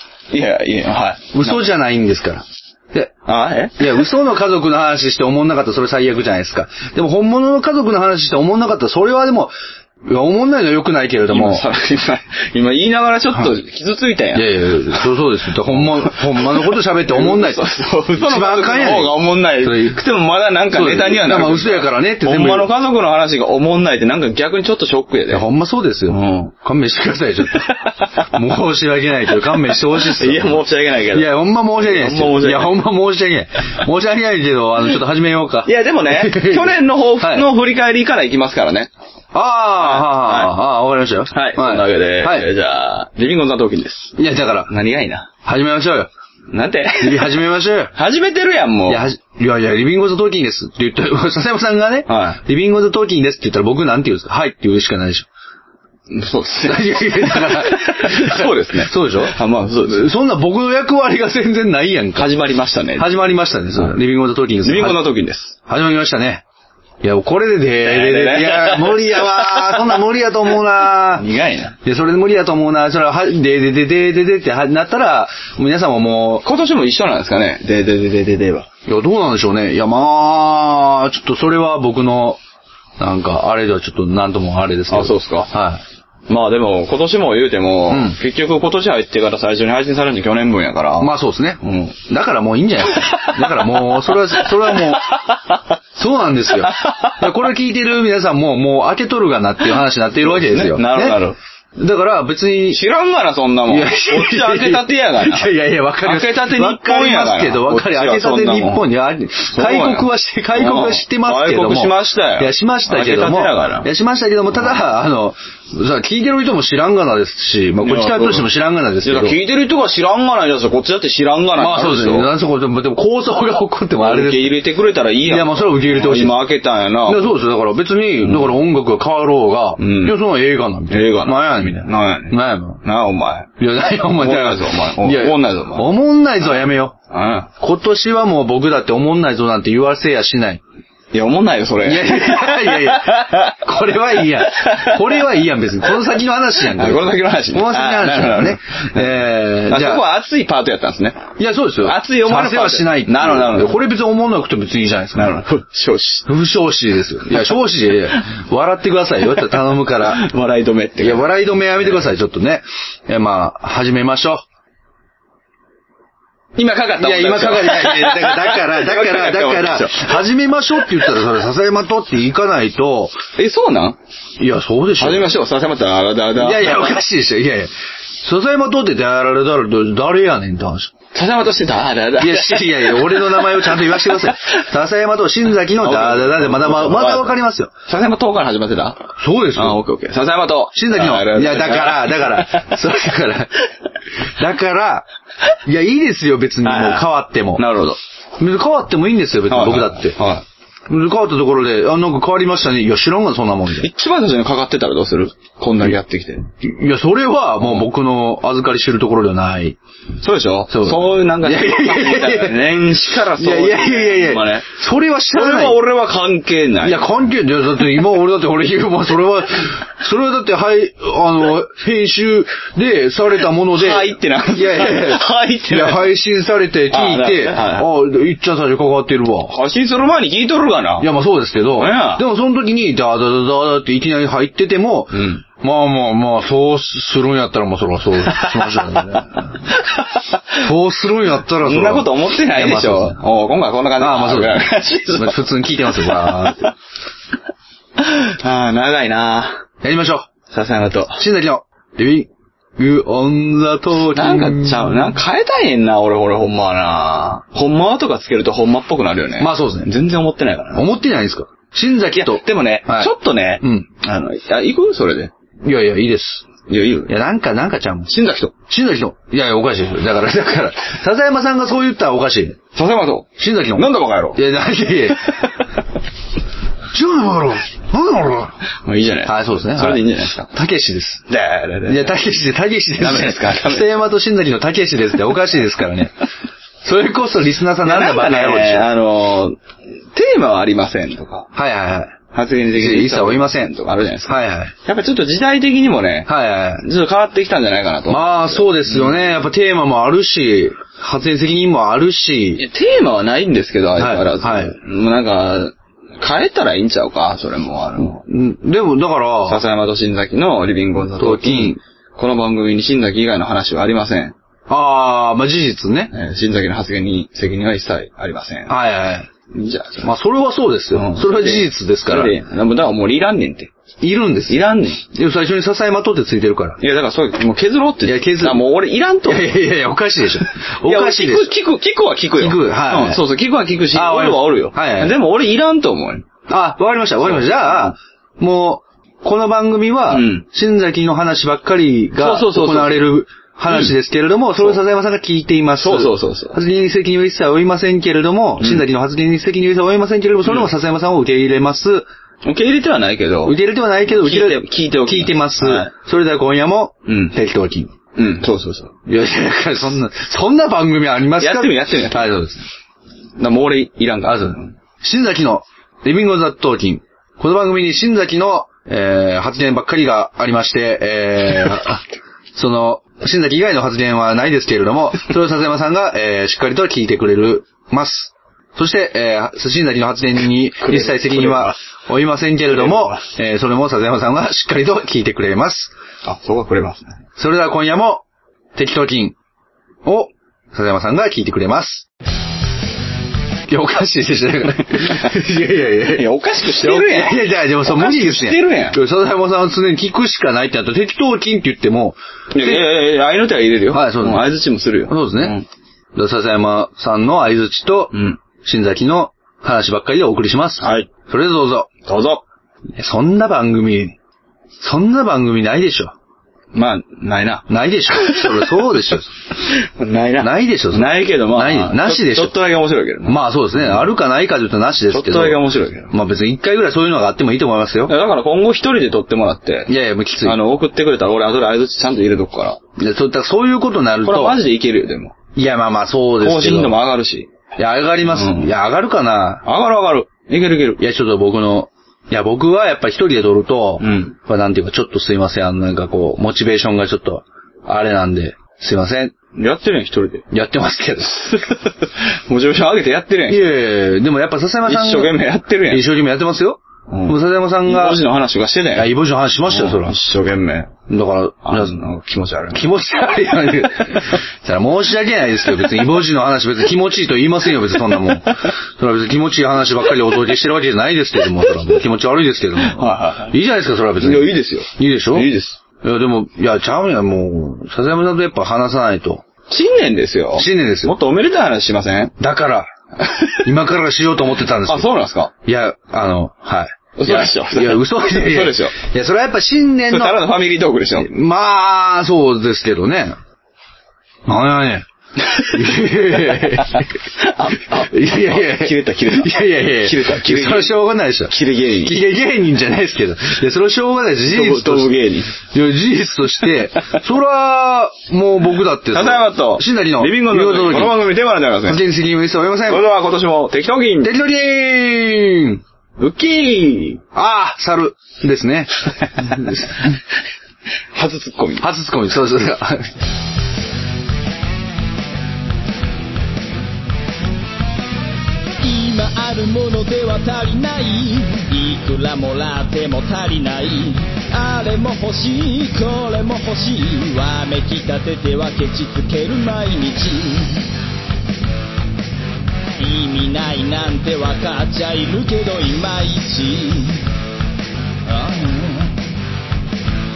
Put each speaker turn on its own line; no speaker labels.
ん。いや、いや、はい。
嘘じゃないんですから。で、
あ、え
いや、嘘の家族の話して思んなかったらそれ最悪じゃないですか。でも本物の家族の話して思んなかったらそれはでも、いや、思んないのは良くないけれども。
今さ、今、今言いながらちょっと傷ついたやん。
いやいやいや、そうそうですよ。ほんま、ほんまのこと喋って思んないと。
そうそう、嘘の
一番あ
家
か
族
ん
の
やん
方がおもんない。
それ
くてもまだなんかネタにはなる。
そうですまあ嘘やからねって全
ほ
部
んまの家族の話がおもんないってなんか逆にちょっとショックや
い
で
や、。ほんまそうですよ。
ん
勘弁してください、ちょっ と。もう申し訳ないけど、勘弁してほしいっすよ。
いや、申し訳ないけど。
いや、ほんま申し訳ないですよ。いや、
ほ
ほ
ん
んま申し訳ない。申し訳ないけど、あの、ちょっと始めようか。
いや、でも ね、去年の抱負
はい
の振り返りからいきますからね。
ああ、ああ、ああ、わかりましたよ。
はい。そんなわけで、
はい。
じゃあ、リビングの座頭筋です。
いや、だから、
何がいいな。
始めましょうよ。
なんて
い や始めましょうよ。
始めてるやん、も。
いうや、はじいやいや、リビング・ザ・トーキングですって言 ったら、笹山さんがね、
は
リビング・ザ・トーキングですって言ったら僕なんて言うんですかはいって言うしかないでしょ。
そうです
い
ね。
やいや、だから、
そうですね。
そうでしょ
あ、まあ、そうです。
そんな僕の役割が全然ないやんか。
始まりましたね。
始まりましたね、そう
はい
リビング・ザ・トーキングです。
リビングの座頭筋です。
始まりましたね。いや、これでで、でで でいや、無理やわー。そんなん無理やと思うなー。
苦いな。
いや、それで無理やと思うなー。それは、はででででででってはなったら、皆さんもも
今年も一緒なんですかね。で、で、で、で、で、では。
う、いや、どうなんでしょうね。いや、まあ、ちょっとそれは僕の、なんか、あれではちょっとなんともあれですけど。
あそうっすか
は
まあでも、今年も言うても、
うん
結局今年入ってから最初に配信されるの去年分やから。
い。まあそうですね。
うん。
だからもういいんじゃないですか。だからもう、それは、それはもう、そうなんですよ。だからこれ聞いてる皆さんも、もう開けとるがなっていう話になっているわけですよ。
ねなるほどなるほ
ど。だから別に、
知らんがな、そんなもん。
い
こ
や
っち開けたてやがな。
いやいやいや、わかります。
開けたて日本やから
わかりますけど、わかり、
こっち
開
は
けた
そ
て
んなもん
日本にあり、
そうや
開国はして、開国はしてますけども。
うん開国しましたよ
いや、しましたけ
開
ども。
けたてやから
いや、しましたけども、ただ、あの、さ聞いてる人も知らんがなですし、まあ、こっちからとしても知らんがなです
い
けど
や。聞いてる人が知らんがなじゃん、こっちだって知らんがな。
まあそうですよ。
よ。
なんせこれでも、でも構想が起こってもあれ
受
です
け入れてくれたらいいやん。
いやもうそれは受け入れてほしい
今開けたんやない
や。そうですよ。だから別に、だから音楽が変わろうが、
うん
いや、その映画なんみたいな。
映画
なんや
な
ねん、
ん
みたいな。
なんやねん
なんやねん。
なあ、お前。
いや、なんや、
お
お前、
もんないぞお前おもんないぞお前
おもんないぞはやめよう。
うん。
今年はもう僕だっておもんないぞなんて言わせやしない。
いや、思んないよ、それ。
いやいやいやいやこれはいいやん。これはいいやん、別に。この先の話やん
あこの先の話
この先の話やんね。
あ
え ー、
あ
じ
そ
ゃ
こ
あ。
は熱いパートやったんですね。
いや、そうですよ。
熱い思いの
させはしないっていう。
なるほどなるほど
これ別に思んなくても別にいいじゃないですか。
ほど。少子。
不祥事ですよ。いや、少子で、笑ってくださいよ。頼むから。
笑い止めって。
いや、笑い止めやめてください、ちょっとね。いや、まあ、始めましょ
今かかっ
う。
た
いや、今かかりない。いやだから、だから、だから、だから、始めましょうって言ったら、それ、笹山とっていかないと、
え、そうなん
いや、そうでしょ。
始めましょう。させまた、あらだだ。
いやいや、おかしいでしょ。いやいや。笹山とって誰誰誰誰やねんって話。
させまとしてた、あらだ。
いや、しいやいや、俺の名前をちゃんと言わせてください。笹山と新崎のだだだでまだまだ、まだわかりますよ。
させまとから始まってた
そうです
あ、オッケーオッケー。させまと。
新崎の。いや、だから、だから、 それだから、だから、いや、いいですよ、別にもう変わっても。
なるほど。
変わってもいいんですよ、別に僕だって。
は
変わったところで、あ、なんか変わりましたね。いや、知らんがなそんなもん
い。
で。
一番最初にかかってたらどうするこんだけやってきて。
いや、それはもう僕の預かり知るところではない。
そうでしょ
そう
そういうなんか、
いやいやいやいや
年始から
い
そう。
やいやいやいやい
まあ
や
ね、
それは知
そ
ら
れ
ない
は。俺は関係ない
い。や、関係ない。だって今俺だって俺、もうそれは、それはだって、はい、あの、編集でされたもので。
はいってな
やいやいや。
はいってな
や配信されて聞いて、
あなる
あ
ほ
いっちゃん最初かかってるわ。
発信する前に聞いとるがな。
いや、まあそうですけど
ねえ、
でもその時に、ダダダダダっていきなり入ってても、
うん
まあまあまあ、そうするんやったら、まあそらそうしましょうよね。 そうするんやったら
そ
ら
んなこと思ってないでし
やま
ょ
あ。そう
おう今回こんな感じ
ああ、まあそうです、まあ
す。
普通に聞いてますよ、バーって
ああ、長いな
やりましょ
ささやなと。
う。新崎の、リビング・オン・ザ・トーキ
なん
ング。
かちゃう、なんか変えたいねんな、俺、俺、ほんまはな。ほんまはとかつけるとほんまっぽくなるよね。
まあそうですね。
全然思ってないからな。
思ってないんですか新
い
崎
や
と。、
でもね、
はい
ちょっとね、
うん
あの、いや、行くそれで。
いやいや、いいです。
いや、いいよ
い。や、なんか、なんかちゃうもん。
死んだ人。
新崎の。いやいや、おかしいですよ。だから、だから、笹山さんがそう言ったらおかしい。
笹山と。
新崎の。
なんだバカ野郎
い。や、なん で、いやいや。違うのバカ野郎。なんだろ
まあいいじゃない。
はい、そうですね。
それでいいんじゃないですか。
たけしです。
だだだ
いや、たけしで、たけしです。
ダメですかダメ
北山と新崎のたけしですっておかしいですか らね。それこそリスナーさんなんだ
なん
バ
か
カ
ね、
野郎でしょ。
あの、テーマはありませんとか、
はいはいはい。
発言的に
一切追いません
とかあるじゃないですか。
はいはい。
やっぱちょっと時代的にもね、
はいはいはい。
ちょっと変わってきたんじゃないかなと。
まあ、そうですよね。やっぱテーマもあるし、発言責任もある
い
し、
やテーマはないんですけど、相変わらず。
はいはい
もうなんか、変えたらいいんちゃうか、それも。あの、
うんでも、だから、
笹山と新崎のリビングオンザトーキン。この番組に新崎以外の話はありません。
ああ、まあ事実ね。
えー新崎の発言に責任は一切ありません。
はいはい。
いいじゃあ、
まあそれはそうですよ。それは事実ですから。
それ
い
でだからもういらんねんって。
るんです
い
よ。
らんねん。
でも最初に支えまとってついてるから。
いや、だからそう、もう削ろうって。
いや削る
だからもう俺いらんと
い。やいやいや、おかしいでしょ。おかしいでしょ。
や聞く、聞く、聞くは聞くよ。
聞くはい
うんそうそう、聞くは聞くし、
あ
おるはおるよ。
はいはい
でも俺いらんと思うよ。
あ、わかりました、わかりました。じゃあ、もう、この番組は
うん、
新崎の話ばっかりが
そう
行
そうそうそう
われる話ですけれども、それを笹山さんが聞いています。
そうそうそうそう
発言に責任を一切負いませんけれども、新崎の発言に責任を一切負いませんけれども、それも笹山さんを受け入れます。
受け入れてはないけど。
受け入れてはないけど、受け入れ
聞いて聞いておきます
聞いてます
はい。
それでは今夜も
うん、
適当金。
うん、そうそうそう。
いや、いやだからそんな、そんな番組ありますか
やってみようやってみよう
はい、そうです。
だからもう俺いらんから。
あ、そう新崎のリビングオンザトーキン。この番組に新崎の、えー、発言ばっかりがありまして、えー あ、その、新崎以外の発言はないですけれども、それを笹山さんが、えー、しっかりと聞いてくれる、ます。そして、えー、新崎の発言に
くれる
一切責任は負いませんけれども、えー、それも笹山さんがしっかりと聞いてくれます。
あ、そこはくれますね。
それでは今夜も、適当金を、笹山さんが聞いてくれます。いや、おかしいでしょ、だから。いやいや いや
い。や、おかしくしてるやん。
いやいやいや、でもそう、
おか
無
し
理
く
です
し
ね。
てるやん。
笹山さんは常に聞くしかないってなったら、適当金って言っても、
いやいやいやいや、合いの手は入れるよ。
はいそうです
ん相づちもするよ。
そうですね。だから笹山さんの相づちと
う、ん。
新崎の話ばっかりでお送りします。
うん。はい。
それではどうぞ。
どうぞ。
いやそんな番組、そんな番組ないでしょ。
まあ、ないな。
ないでしょ。それそうで しょ。
ないな。
ないでしょそれ
ないけど、まあ。
ないなしでしょ
ちょっとだけ面白いけどな。
まあそうですね。あるかないかで言うとなしで
ちょ
す
っ
け
と
ど。
だけ面白いけど。
まあ別に一回ぐらいそういうのがあってもいいと思いますよ
い。やだから今後一人で撮ってもらって
い、やいや、もうきつい。
あの、送ってくれたら俺後で相づちちゃんと入れとくから。
いやそうだからそういうことになる
これはマジ
と、
でいけるよ、でも。
いやまあまあそうで
更
すけ
新
ど。
度も上がるし。
いや、上がります。
うん
いや、上がるかな。
上がる上がる。いけるいける。
いや、ちょっと僕の、いや、僕はやっぱ一人で撮ると、
うん
まあなんていうか、ちょっとすいません。あの、なんかこう、モチベーションがちょっと、あれなんで、すいません。
やってるやん、一人 で。
やってますけど。
モチベーション上げてやってるやん
い。やいやいやでもやっぱ笹山さんが
一生懸命やってるやん
一生懸命やってますよ。
うん
もう笹山さんが、
文字の話とかしてた
いや、
やん。
イボジの話しましたよ、そ
うん
ら。
一生懸命。
だから、
あ
いや
なんか気持ち悪い。
気持ち悪いよね。 そら申し訳ないですけど、別にイボジの話別に気持ちいいと言いませんよ、別にそんなもん。それは別に気持ちいい話ばっかりお届けしてるわけじゃないですけども、それはもう気持ち悪いですけども。
はいはい
いじゃないですか、それは別に。
いやいいですよ
いいでしょ
いいです。
いや、でも、いや、ちゃうやん、もう、笹山さんとやっぱ話さないと。
新年ですよ。
新年です
も
よ
っ。とおめでたい話しません
だから、今からしようと思ってたんです
あ、
よ。
そうなんですか
いや、あの、はい。
嘘でしょ
いやいや、嘘でしょ。
嘘でしょ
いや、それはやっぱ新
そ
年
れ
の
ただのファミリートークでしょ。
まあ、そうですけどね。なんやねん。いやいやいや
あ、あ、
いやいやいや
切れた切れた
いやいやいやいや
切れた切れた
それはしょうがないでしょ。
キレ芸人。
キレ芸人じゃないですけど。いや、それはしょうがない。事
ト
実と
ブトブ
して。
芸人。
いや、事実として、そら、もう僕だって。
ただいまと、
しんなりの、
リビングの
見
こ
事の時
の番組テーマになりません。
発言責任を一切負えません
そ。れでは今年も適当議員。
適当にーん
ウッキー
ああ、猿ですね。
初ツッコミ。
初ツッコミ、そうそうそう。
今あるものでは足りないいくらもらっても足りないあれも欲しいこれも欲しいわめきたててはケチつける毎日意味ないなんてわかっちゃいるけどいまいちああ